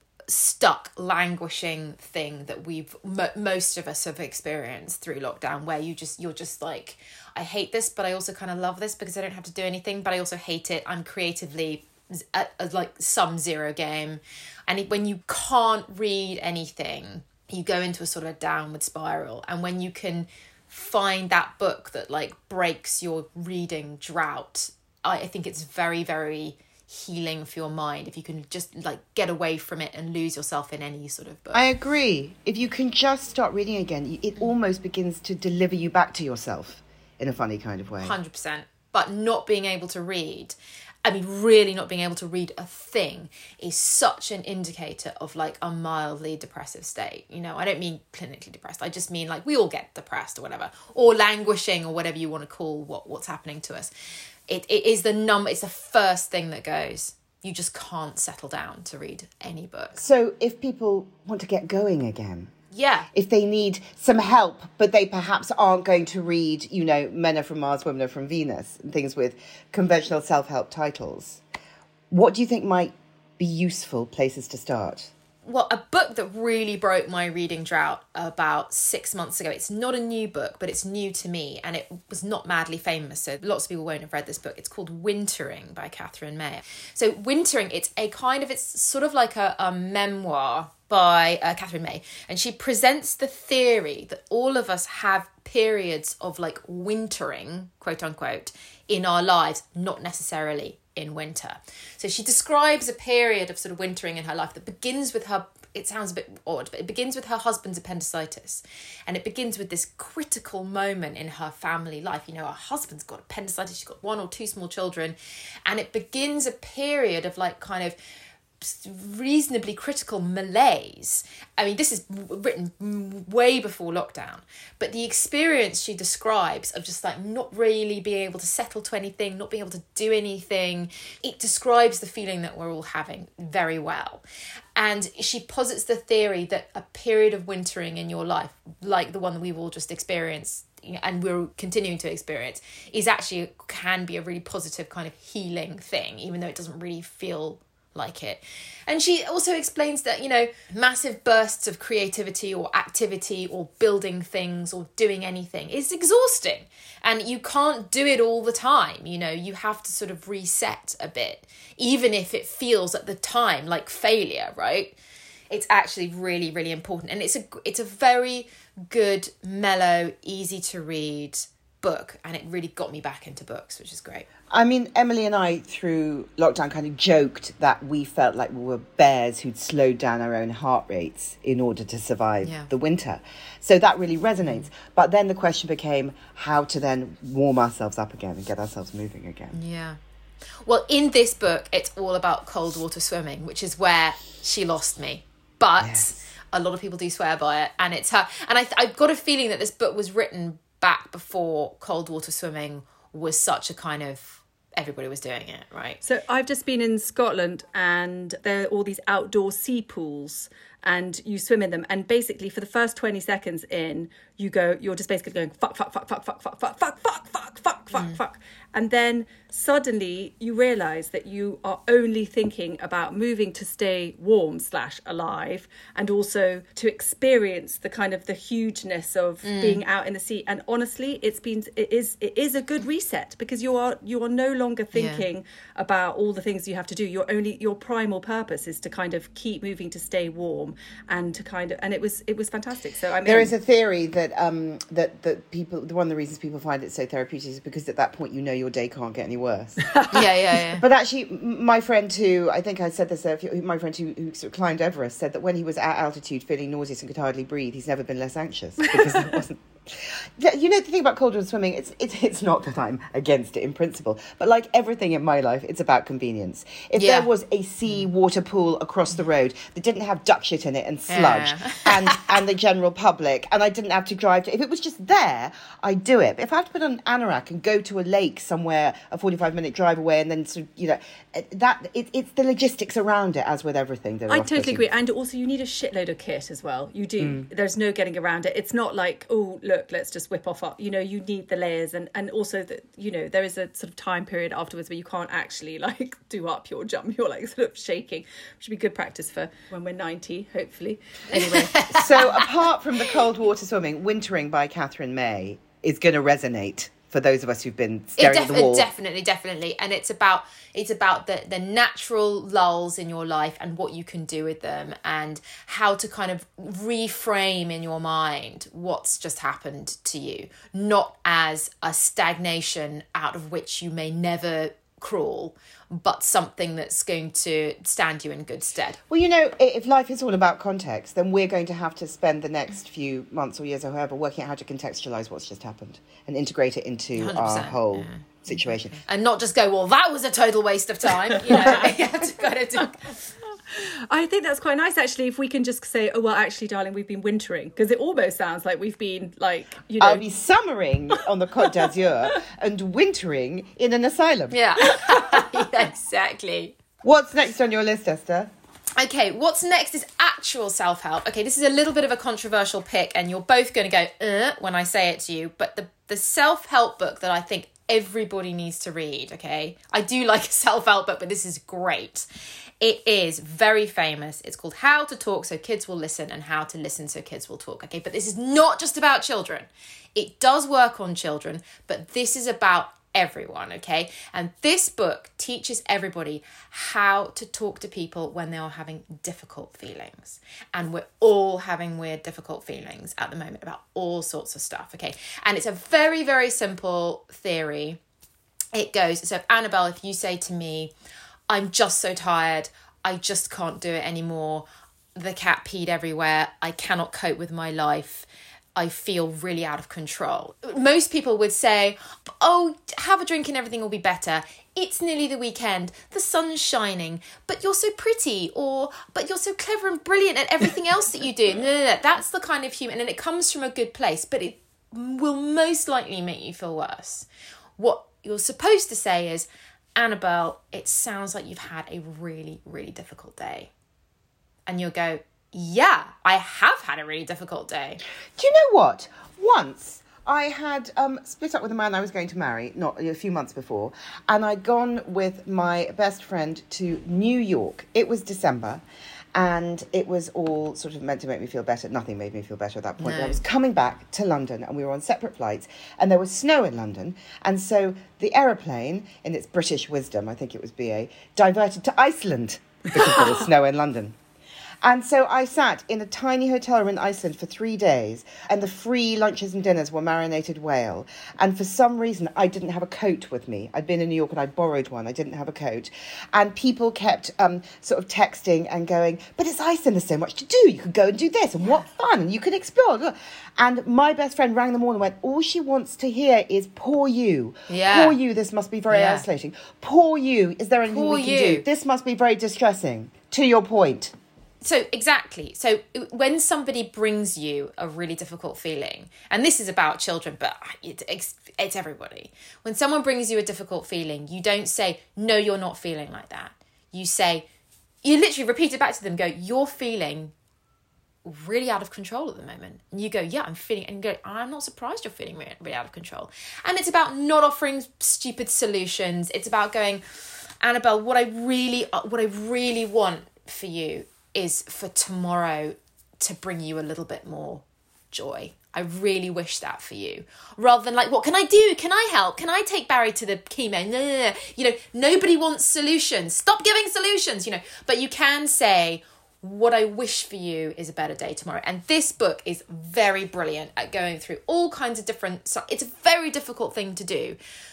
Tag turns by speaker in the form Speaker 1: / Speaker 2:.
Speaker 1: stuck languishing thing that we've mo- most of us have experienced through lockdown where you just you're just like i hate this but i also kind of love this because i don't have to do anything but i also hate it i'm creatively at, at like some zero game. And when you can't read anything you go into a sort of a downward spiral. And when you can find that book that like breaks your reading drought i, I think it's very very healing for your mind if you can just like get away from it and lose yourself in any sort of book
Speaker 2: I agree. If you can just start reading again, it almost begins to deliver you back to yourself in a funny kind of way.
Speaker 1: 100% but not being able to read i mean really not being able to read a thing is such an indicator of like a mildly depressive state. You know i don't mean clinically depressed i just mean like we all get depressed or whatever or languishing or whatever you want to call what what's happening to us. It, it is the number it's the first thing that goes. You just can't settle down to read any book.
Speaker 2: So, if people want to get going again,
Speaker 1: yeah
Speaker 2: if they need some help, but they perhaps aren't going to read, you know, Men Are From Mars, Women Are From Venus, and things with conventional self help titles, what do you think might be useful places to start?
Speaker 1: Well, a book that really broke my reading drought about six months ago. It's not a new book, but it's new to me and it was not madly famous. So lots of people won't have read this book. It's called Wintering by Katharine May. So, Wintering, it's a kind of, it's sort of like a, a memoir by uh, Katharine May. And she presents the theory that all of us have periods of like wintering, quote unquote, in our lives, not necessarily in winter. So she describes a period of sort of wintering in her life that begins with her it sounds a bit odd, but it begins with her husband's appendicitis. And it begins with this critical moment in her family life. You know, her husband's got appendicitis, she's got one or two small children. And it begins a period of like kind of reasonably critical malaise. I mean, this is written way before lockdown, but the experience she describes of just like not really being able to settle to anything, not being able to do anything, it describes the feeling that we're all having very well. And she posits the theory that a period of wintering in your life, like the one that we've all just experienced, and we're continuing to experience, is actually can be a really positive kind of healing thing, even though it doesn't really feel like it. And she also explains that, you know, massive bursts of creativity or activity or building things or doing anything is exhausting. And you can't do it all the time. You know, you have to sort of reset a bit, even if it feels at the time like failure, right? It's actually really, really important. And it's a it's a very good, mellow, easy to read book and it really got me back into books, which is great.
Speaker 2: I mean, Emily and I, through lockdown, kind of joked that we felt like we were bears who'd slowed down our own heart rates in order to survive
Speaker 1: Yeah.
Speaker 2: the winter. So that really resonates. But then the question became how to then warm ourselves up again and get ourselves moving again.
Speaker 1: Yeah. Well, in this book, it's all about cold water swimming, which is where she lost me. But
Speaker 2: Yes.
Speaker 1: a lot of people do swear by it, and it's her. And I, I've got a feeling that this book was written back before cold water swimming was such a kind of everybody was doing it, right?
Speaker 3: So I've just been in Scotland and there are all these outdoor sea pools and you swim in them and basically for the first 20 seconds in you go you're just basically going fuck fuck fuck fuck fuck fuck fuck fuck fuck fuck fuck fuck fuck and then suddenly you realize that you are only thinking about moving to stay warm slash alive and also to experience the kind of the hugeness of being out in the sea and honestly it's been it is it is a good reset because you are you are no longer thinking about all the things you have to do you're only your primal purpose is to kind of keep moving to stay warm and to kind of and it was it was fantastic so i mean
Speaker 2: There is a theory that um, that that people one of the reasons people find it so therapeutic is because at that point you know your day can't get any worse.
Speaker 1: yeah, yeah, yeah.
Speaker 2: But actually, my friend who I think I said this, a few, my friend who, who sort of climbed Everest said that when he was at altitude feeling nauseous and could hardly breathe, he's never been less anxious because it wasn't. Yeah, You know the thing about cold water swimming, it's, it's it's not that I'm against it in principle, but like everything in my life, it's about convenience. If
Speaker 1: Yeah.
Speaker 2: there was a sea water pool across the road that didn't have duck shit in it and sludge
Speaker 1: Yeah.
Speaker 2: and and the general public, and I didn't have to drive to, if it was just there, I'd do it. But if I had to put on an anorak and go to a lake somewhere, a forty-five minute drive away, and then sort of, you know, eh, that it, it's the logistics around it, as with everything.
Speaker 3: I totally agree. And also, you need a shitload of kit as well. You do. There's no getting around it. It's not like, oh, look, let's just whip off. Up. You know, you need the layers, and and also that you know there is a sort of time period afterwards where you can't actually like do up your jump. You're like sort of shaking, which would be good practice for when we're ninety, hopefully. Anyway,
Speaker 2: so apart from the cold water swimming, wintering by Katharine May is going to resonate for those of us who've been staring
Speaker 1: def-
Speaker 2: at the wall.
Speaker 1: definitely, definitely, and it's about it's about the the natural lulls in your life and what you can do with them, and how to kind of reframe in your mind what's just happened to you, not as a stagnation out of which you may never crawl, but something that's going to stand you in good stead.
Speaker 2: Well, you know, if life is all about context, then we're going to have to spend the next few months or years or however working out how to contextualize what's just happened and integrate it into our
Speaker 1: 100%,
Speaker 2: whole
Speaker 1: yeah.
Speaker 2: situation.
Speaker 1: And not just go, well, that was a total waste of time. You know, you have to kind of do,
Speaker 3: I think that's quite nice actually. If we can just say, oh well, actually, darling, we've been wintering because it almost sounds like we've been like you know.
Speaker 2: I'll be summering on the Côte d'Azur and wintering in an asylum.
Speaker 1: yeah, Yeah, exactly.
Speaker 2: What's next on your list, Esther?
Speaker 1: Okay, what's next is actual self help. Okay, this is a little bit of a controversial pick, and you're both going to go uh, when I say it to you. But the the self help book that I think everybody needs to read. Okay, I do like a self help book, but this is great. It is very famous. It's called How to Talk So Kids Will Listen and How to Listen So Kids Will Talk. Okay, but this is not just about children. It does work on children, but this is about everyone, okay? And this book teaches everybody how to talk to people when they are having difficult feelings. And we're all having weird, difficult feelings at the moment about all sorts of stuff, okay? And it's a very, very simple theory. It goes so, Annabelle, if you say to me, I'm just so tired, I just can't do it anymore, the cat peed everywhere, I cannot cope with my life. I feel really out of control. Most people would say, Oh, have a drink and everything will be better. It's nearly the weekend. The sun's shining, but you're so pretty, or but you're so clever and brilliant at everything else that you do. No, no, no. That's the kind of human, and it comes from a good place, but it will most likely make you feel worse. What you're supposed to say is, Annabelle, it sounds like you've had a really, really difficult day. And you'll go, Yeah, I have had a really difficult day.
Speaker 2: Do you know what? Once I had um, split up with a man I was going to marry, not a few months before, and I'd gone with my best friend to New York. It was December, and it was all sort of meant to make me feel better. Nothing made me feel better at that point.
Speaker 1: No.
Speaker 2: I was coming back to London, and we were on separate flights, and there was snow in London, and so the aeroplane, in its British wisdom, I think it was BA, diverted to Iceland because there was snow in London. And so I sat in a tiny hotel room in Iceland for three days, and the free lunches and dinners were marinated whale. And for some reason, I didn't have a coat with me. I'd been in New York and I'd borrowed one. I didn't have a coat. And people kept um, sort of texting and going, But it's Iceland, there's so much to do. You could go and do this, and what fun, and you can explore. And my best friend rang them all and went, All she wants to hear is, Poor you.
Speaker 1: Yeah.
Speaker 2: Poor you, this must be very
Speaker 1: Yeah.
Speaker 2: isolating. Poor you, is there anything
Speaker 1: Poor
Speaker 2: we can
Speaker 1: you.
Speaker 2: do? This must be very distressing. To your point.
Speaker 1: So exactly. So when somebody brings you a really difficult feeling and this is about children but it's, it's everybody. When someone brings you a difficult feeling you don't say no you're not feeling like that. You say you literally repeat it back to them go you're feeling really out of control at the moment. And you go yeah i'm feeling and go i'm not surprised you're feeling really, really out of control. And it's about not offering stupid solutions. It's about going annabelle what i really what i really want for you is for tomorrow to bring you a little bit more joy. I really wish that for you. Rather than like what can i do? Can i help? Can i take barry to the chemo? No, no, no. you know nobody wants solutions. Stop giving solutions you know. But you can say what I wish for you is a better day tomorrow. And this book is very brilliant at going through all kinds of different. It's a very difficult thing to do